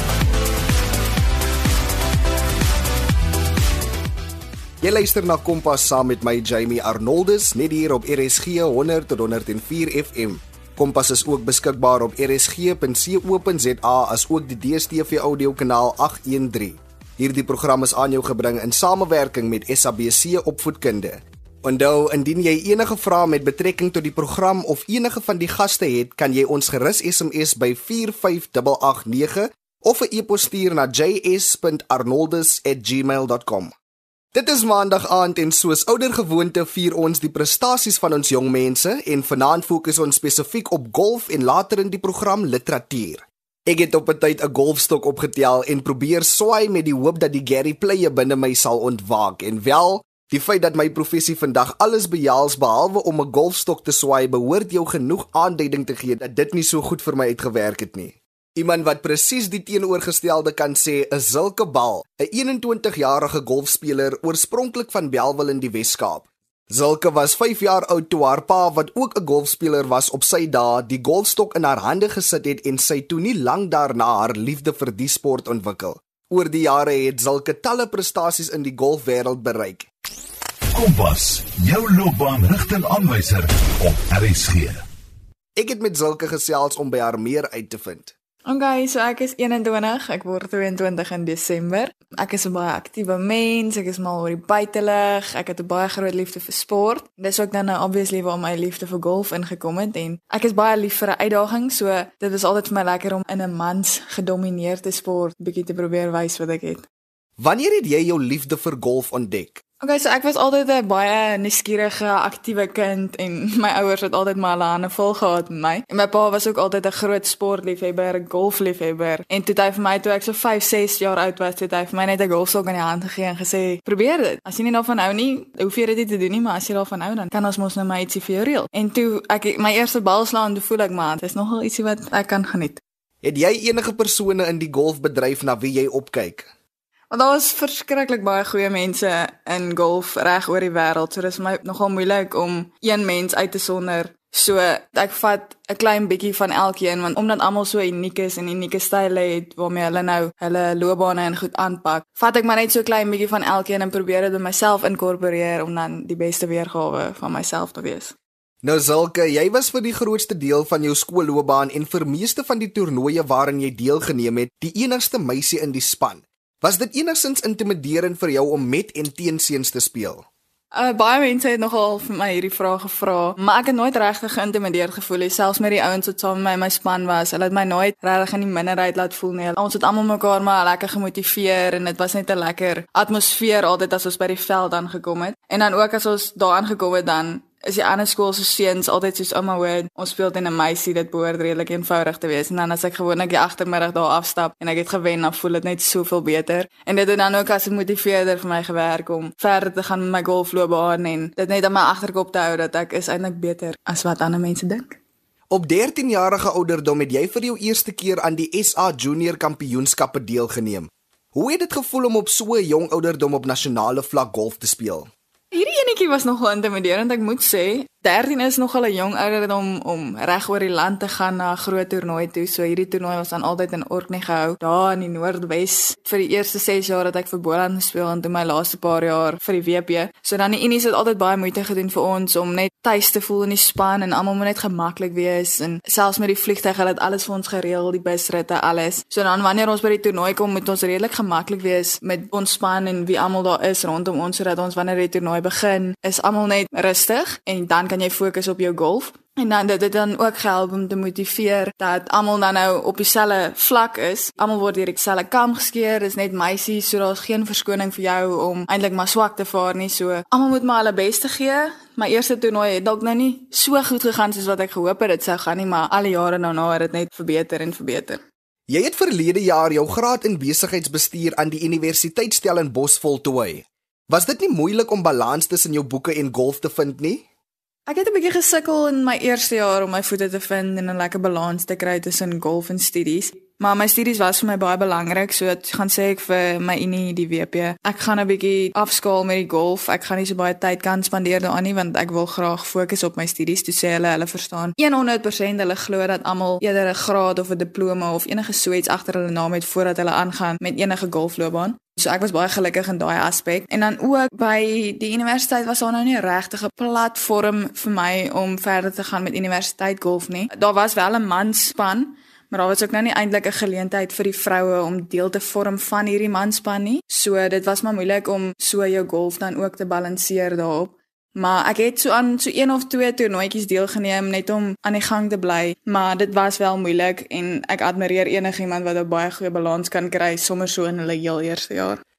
Jy luister na Kompas saam met my Jamie Arnoldus net hier op RSG 100 tot 104 FM. Kompas is ook beskikbaar op rsg.co.za as ook die DStv audio kanaal 813. Hierdie program is aan jou gebring in samewerking met SABC Opvoedkunde. Onthou, indien jy enige vrae met betrekking tot die program of enige van die gaste het, kan jy ons gerus SMS by 45889 of 'n e-pos stuur na js.arnoldus@gmail.com. Dit is maandag aand en soos ouer gewoonte vier ons die prestasies van ons jong mense en vanaand fokus ons spesifiek op golf en later in die program literatuur. Ek het op 'n tyd 'n golfstok opgetel en probeer swaai met die hoop dat die Gary player binne my sal ontwaak en wel die feit dat my professie vandag alles behels behalwe om 'n golfstok te swaai behoort jou genoeg aanduiding te gee dat dit nie so goed vir my uitgewerk het nie. Iemand wat presies die teenoorgestelde kan sê, is Zulke Bal, 'n 21-jarige golfspeler oorspronklik van Belwel in die Wes-Kaap. Zulke was 5 jaar oud toe haar pa wat ook 'n golfspeler was op sy dae die golfstok in haar hande gesit het en sy toe nie lank daarna haar liefde vir die sport ontwikkel. Oor die jare het Zulke talle prestasies in die golfwêreld bereik. Kompas, jou loopbaanrigtingaanwyser op RSG. Ek het met Zulke gesels om by haar meer uit te vind. Okay, so ek is 21, ek word 22 in Desember. Ek is 'n baie aktiewe mens, ek is mal oor die buitelug, ek het 'n baie groot liefde vir sport. Dis ook dan nou obviously waar my liefde vir golf ingekom het en ek is baie lief vir 'n uitdaging, so dit was altyd vir my lekker om in 'n mans gedomeineerde sport bietjie te probeer wys wat ek het. Wanneer het jy jou liefde vir golf ontdek? Okay, so ek was altyd 'n baie nuuskierige, aktiewe kind en my ouers het altyd my hande vol gehad met my. En my pa was ook altyd 'n groot sportliefhebber, 'n golfliefhebber. En toe hy vir my toe ek so 5, 6 jaar oud was, het hy vir my net 'n golfstok in die hand gegee en gesê: "Probeer dit. As jy nie daarvan hou nie, hoef jy dit te doen nie, maar as jy daarvan hou, dan kan ons mos nou my ietsie vir jou reël." En toe ek my eerste bal slaan, toe voel ek maar, dit is nogal ietsie wat ek kan geniet. Het jy enige persone in die golfbedryf na wie jy opkyk? Want daar is verskriklik baie goeie mense in golf reg oor die wêreld. So dis my nogal moeilik om een mens uit te sonder. So ek vat 'n klein bietjie van elkeen want omdat almal so uniek is en unieke style het waarmee hulle nou hulle loopbane en goed aanpak, vat ek maar net so klein bietjie van elkeen en probeer dit by myself inkorporeer om dan die beste weergawe van myself te wees. Nou Zulke, jy was vir die grootste deel van jou skoolloopbaan en vir meeste van die toernooie waarin jy deelgeneem het, die enigste meisie in die span. Was dit enigsins intimiderend vir jou om met en teen seuns te speel? Uh, baie mense het nogal vir my hierdie vraag gevra, maar ek het nooit regtig geïntimideerd gevoel nie, selfs met die ouens wat saam met my in my span was. Hulle het my nooit regtig in die minderheid laat voel nie. Ons het almal mekaar maar lekker gemotiveer en dit was net 'n lekker atmosfeer altyd as ons by die veld aangekom het. En dan ook as ons daar aangekom het dan is die ander skool se seuns altyd soos ouma hoor ons speel teen 'n meisie dit behoort redelik eenvoudig te wees en dan as ek gewoonlik die agtermiddag daar afstap en ek het gewen dan voel dit net soveel beter en dit het dan ook as 'n motiveerder vir my gewerk om verder te gaan met my golfloopbaan en dit net aan my agterkop te hou dat ek is eintlik beter as wat ander mense dink Op 13 jarige ouderdom het jy vir jou eerste keer aan die SA Junior Kampioenskappe deelgeneem. Hoe het dit gevoel om op so 'n jong ouderdom op nasionale vlak golf te speel? Hierdie enetjie was nogal intimiderend, ek moet sê. 13 is nogal 'n jong ouderdom om reg oor die land te gaan na 'n groot toernooi toe. So hierdie toernooi was dan altyd in Orkney gehou, daar in die Noordwes. Vir die eerste 6 jaar het ek vir Boland gespeel en toe my laaste paar jaar vir die WP. So dan die Unis het altyd baie moeite gedoen vir ons om net tuis te voel in die span en almal moet net gemaklik wees en selfs met die vliegtuig hulle het alles vir ons gereël, die busritte, alles. So dan wanneer ons by die toernooi kom, moet ons redelik gemaklik wees met ons span en wie almal daar is rondom ons sodat ons wanneer die toernooi begin, is almal net rustig en dan kan jy fokus op jou golf. En dan dit het dan ook gehelp om te motiveer dat almal dan nou op dieselfde vlak is. Almal word deur dieselfde kam geskeer. Dis net meisies, so daar's geen verskoning vir jou om eintlik maar swak te vaar nie. So almal moet maar hulle bes te gee. My eerste toernooi het dalk nou nie so goed gegaan soos wat ek gehoop het dit sou gaan nie, maar al die jare daarna het dit net verbeter en verbeter. Jy het verlede jaar jou graad in besigheidsbestuur aan die Universiteit Stellenbosch voltooi. Was dit nie moeilik om balans tussen jou boeke en golf te vind nie? Ek het 'n bietjie gesukkel in my eerste jaar om my voete te vind en 'n lekker balans te kry tussen golf en studies. Maar my studies was vir my baie belangrik, so dit gaan sê ek vir my unie die WP. Ek gaan 'n bietjie afskaal met die golf. Ek gaan nie so baie tyd kan spandeer daaraan nie want ek wil graag fokus op my studies. Toe sê hulle hulle verstaan 100% hulle glo dat almal eerder 'n graad of 'n diploma of enige so iets agter hulle naam het voordat hulle aangaan met enige golfloopbaan. So ek was baie gelukkig in daai aspek. En dan ook by die universiteit was daar nou nie 'n platform vir my om verder te gaan met universiteit golf nie. Daar was wel 'n manspan, maar daar was ook nou nie eintlik 'n geleentheid vir die vroue om deel te vorm van hierdie manspan nie. So dit was maar moeilik om so jou golf dan ook te balanseer daarop. Maar ek het so aan so een of twee toernooitjies deelgeneem net om aan die gang te bly, maar dit was wel moeilik en ek admireer enigiemand wat 'n baie goeie balans kan kry sommer so in hulle heel eerste jaar.